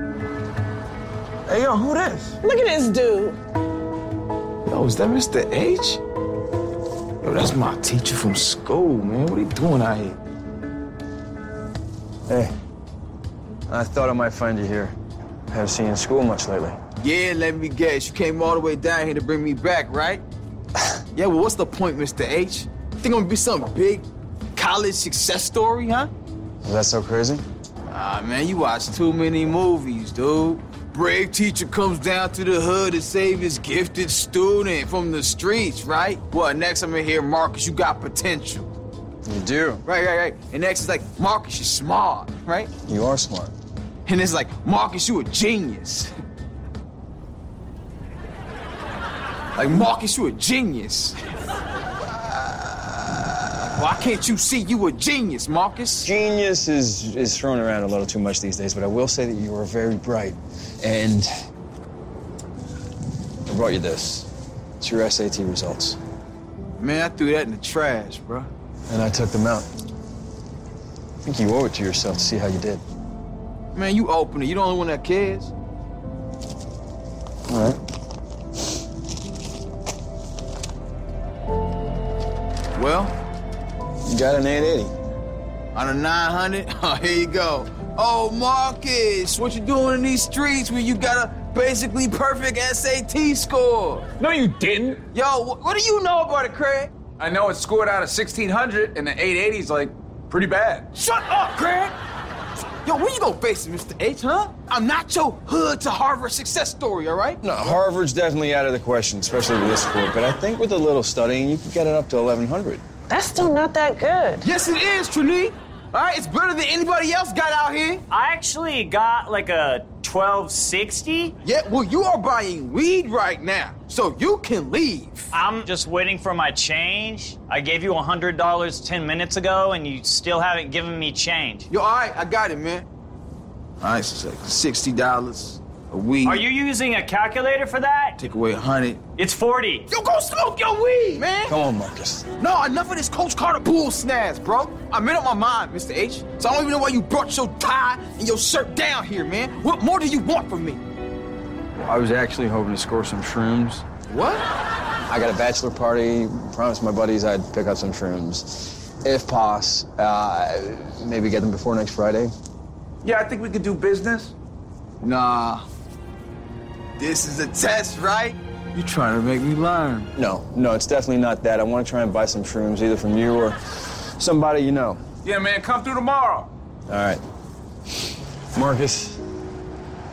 Wow, who this? Look at this dude. Yo, Oh, is that Mr. H? Yo, that's my teacher from school, man. What are you doing out here? Hey, I thought I might find you here. I haven't seen you in school much lately. Yeah, let me guess. You came all the way down here to bring me back, right? yeah, well, what's the point, Mr. H? Think I'm gonna be some big college success story, huh? Is that so crazy? Ah, man, you watch too many movies, dude. Brave teacher comes down to the hood to save his gifted student from the streets, right? Well, next I'm gonna hear Marcus, you got potential. You do. Right, right, right. And next is like, Marcus, you're smart, right? You are smart. And it's like, Marcus, you a genius. like, Marcus, you a genius. Why can't you see you a genius, Marcus? Genius is, is thrown around a little too much these days, but I will say that you are very bright. And I brought you this. It's your SAT results. Man, I threw that in the trash, bro. And I took them out. I think you owe it to yourself to see how you did. Man, you open it. You the only one that cares. All right. Well, You got an 880. on a 900, oh, here you go. Oh, Marcus, what you doing in these streets where you got a basically perfect SAT score? No, you didn't. Yo, wh- what do you know about it, Craig? I know it scored out of 1600, and the 880 is like pretty bad. Shut up, Craig! Yo, where you gonna face it, Mr. H, huh? I'm not your hood to Harvard success story, all right? No, Harvard's definitely out of the question, especially with this score. But I think with a little studying, you could get it up to 1100. That's still not that good. Yes, it is, Trini. All right, it's better than anybody else got out here. I actually got like a 1260. Yeah, well, you are buying weed right now, so you can leave. I'm just waiting for my change. I gave you $100 10 minutes ago, and you still haven't given me change. Yo, all right, I got it, man. All right, so it's like sixty dollars a weed. Are you using a calculator for that? take away a hundred? It's 40. Yo, go smoke your weed, man. Come on, Marcus. No, enough of this Coach Carter bull snaz, bro. I made up my mind, Mr. H. So I don't even know why you brought your tie and your shirt down here, man. What more do you want from me? I was actually hoping to score some shrooms. What? I got a bachelor party. Promised my buddies I'd pick up some shrooms. If pos, uh, maybe get them before next Friday. Yeah, I think we could do business. Nah. This is a test, right? You trying to make me learn? No, no, it's definitely not that. I want to try and buy some shrooms, either from you or somebody you know. Yeah, man, come through tomorrow. All right. Marcus,